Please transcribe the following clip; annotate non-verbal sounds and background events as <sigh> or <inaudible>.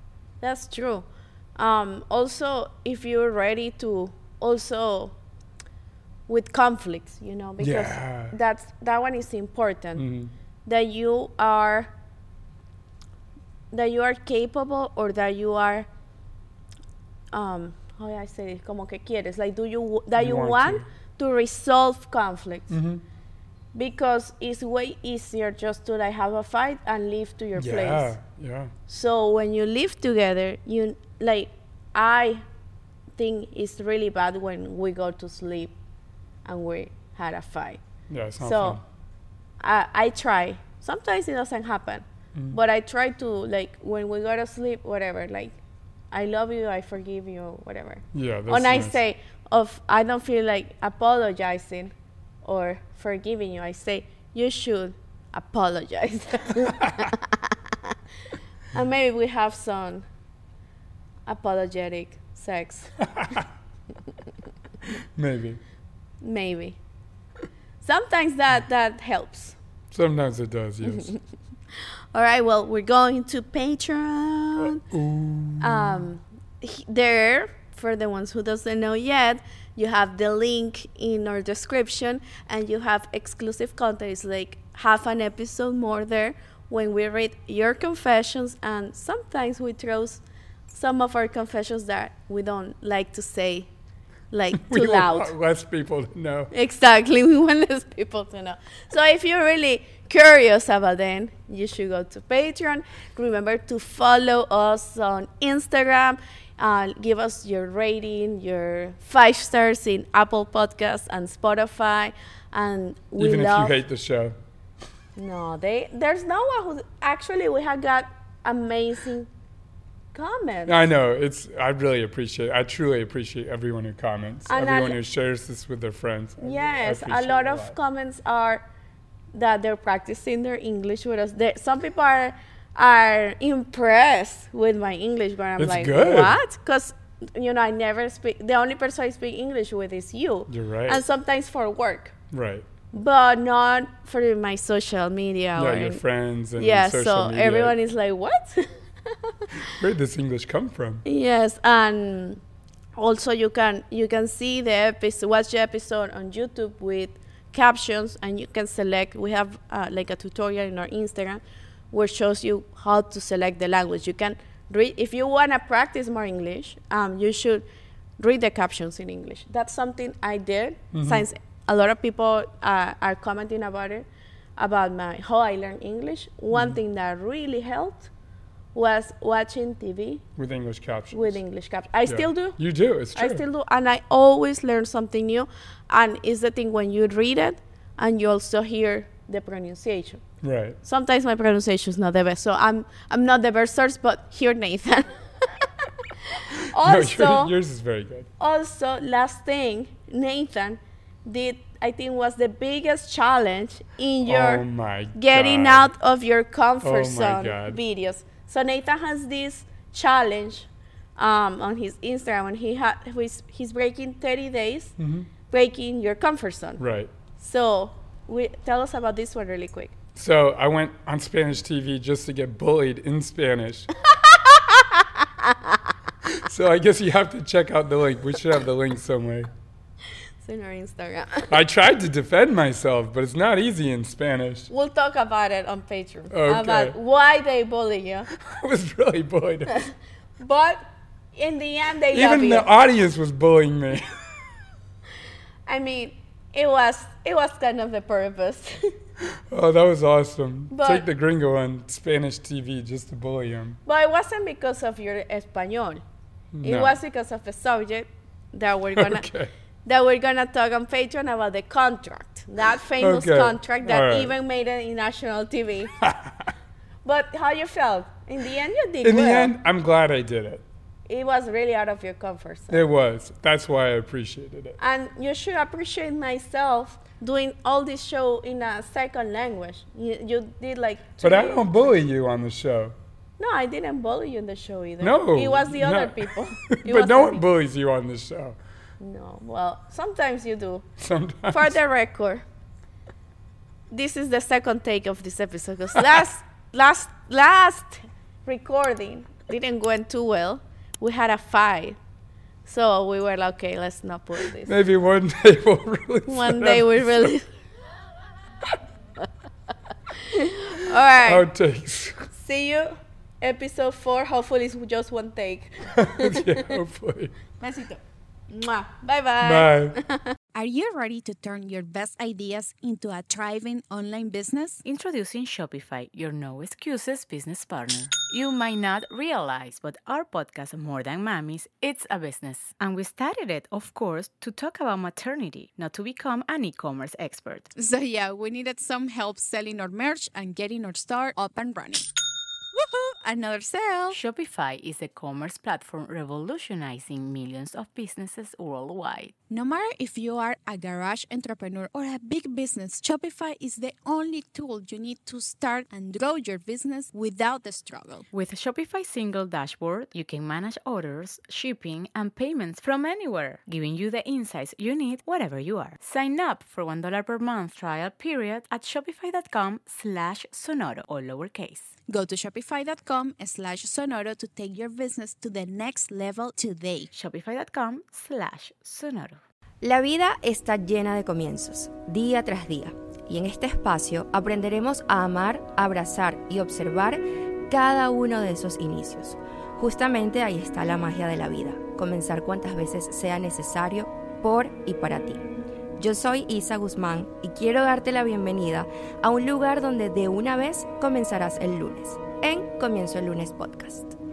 That's true. Um, also, if you're ready to also with conflicts, you know, because Yeah. Mm-hmm. that's that one is important that you are that you are capable or that you are um how do I say it? como que quieres like do you w- that you, You want Mm-hmm. want, to. resolve conflicts because it's way easier just to like have a fight and leave to your place Yeah, yeah. so when you live together, you like I think it's really bad when we go to sleep and we had a fight. Yeah, it's not so fun. I, I try. Sometimes it doesn't happen, but I try to like when we go to sleep, whatever. Like I love you, I forgive you, whatever. Yeah, that's When I nice. say of I don't feel like apologizing or forgiving you, I say you should apologize. <laughs> and maybe we have some apologetic sex. Maybe. Maybe. Sometimes that that helps. Sometimes it does, <laughs> yes. All right. Well, we're going to Patreon. Uh, Um, he- there for the ones who doesn't know yet, you have the link in our description, and you have exclusive content. It's like half an episode more there when we read your confessions, and sometimes we throw s- some of our confessions that we don't like to say, like <laughs> We too loud. want less people to know. Exactly, <laughs> we want less people to know. So if you're really curious about them, you should go to Patreon. Remember to follow us on Instagram. Uh, give us your rating, your five stars in Apple Podcasts and Spotify. And we Even love. if you hate the show. no, they there's no one who actually we have got amazing comments. I know it's. I really appreciate. I truly appreciate everyone who comments, And I everyone l- who shares this with their friends. I- I Yes, a appreciate lot it of comments are that they're practicing their English with us. They, some people are are impressed with my English, but I'm It's like, good. what? Because you know, I never speak. The only person I speak English with is you. You're right. And sometimes for work, right. but not for my social media. Yeah, or your any- friends and Yeah, social so media. everyone is like, what? <laughs> Where did this English come from? Yes, and also you can you can see the episode, watch the episode on YouTube with captions, and you can select. We have uh, like a tutorial in our Instagram where shows you how to select the language. You can read if you wanna practice more English. Um, you should read the captions in English. That's something I did since a lot of people uh, are commenting about it about my how I learned English. One thing that really helped was watching TV With English captions. with English captions. I Yeah. still do. You do. It's true. I still do, and I always learn something new. And it's the thing when you read it, and you also hear the pronunciation. <laughs> Right. <laughs> Sometimes my pronunciation is not the best, so I'm I'm not the best source, but here <laughs> Nathan. No, your- also, yours is very good. also last thing, Nathan did I think was the biggest challenge in your oh my. getting God. out of your comfort Oh my zone God. videos. So Nathan has this challenge um, on his Instagram, and he ha- he's, he's breaking 30 days, breaking your comfort zone. Mm-hmm. Right. So we tell us about this one really quick. So I went on Spanish TV just to get bullied in <laughs> Spanish. so I guess you have to check out the link. We should have the link somewhere. It's in our Instagram. I tried to defend myself, but it's not easy in Spanish. <laughs> <laughs> we'll talk about it on Patreon Okay. about why they bully you, I was really <laughs> bullied. but in the end they love Even you. the audience was bullying me. I mean, It was it was kind of the purpose. <laughs> <laughs> Oh, that was awesome. But- Take the gringo on Spanish TV just to bully <laughs> him. but it wasn't because of your español. It No. was because of the subject that we're gonna <laughs> Okay. that we're gonna talk on Patreon about the contract. That famous Okay. contract that All right. even made it in national <laughs> TV. but how you felt? In the end you did In well. the end, I'm glad I did it. it was really out of your comfort zone. It was. That's why I appreciated it. and you should appreciate myself doing all this show in a second language. You, you did like. But I three- don't bully you on the show. No, I didn't bully you in the show either. No. it was the no. other <laughs> people. It was but no the one people. bullies you on the <laughs> show. No, well, sometimes you do. Sometimes. For the record, this is the second take of this episode because last, last, last recording didn't go in too well. We had a fight, so we were like, okay, let's not put this. <laughs> Maybe one day we'll <laughs> really. One day we really. <laughs> All right. Outtakes. <laughs> See you. Episode four. Hopefully, it's just one take. yeah, <laughs> hopefully. Besito. Mwah. Bye bye. Bye. Are you ready to turn your best ideas into a thriving online business? Introducing Shopify, your no excuses business partner. You might not realize, but our podcast, More Than Mammies, it's a business. And we started it, of course, to talk about maternity, not to become an e commerce expert. So, yeah, we needed some help selling our merch and getting our store up and running. Woohoo! Another sale! Shopify is a commerce platform revolutionizing millions of businesses worldwide. No matter if you are a garage entrepreneur or a big business, Shopify is the only tool you need to start and grow your business without the struggle. With Shopify single dashboard, you can manage orders, shipping, and payments from anywhere, giving you the insights you need wherever you are. Sign up for $1 per month trial period at shopify.com slash sonoro, all lowercase. Go to shopify.com slash sonoro to take your business to the next level today. Shopify.com slash sonoro. La vida está llena de comienzos, día tras día, y en este espacio aprenderemos a amar, abrazar y observar cada uno de esos inicios. Justamente ahí está la magia de la vida, comenzar cuantas veces sea necesario por y para ti. Yo soy Isa Guzmán y quiero darte la bienvenida a un lugar donde de una vez comenzarás el lunes, en Comienzo el lunes podcast.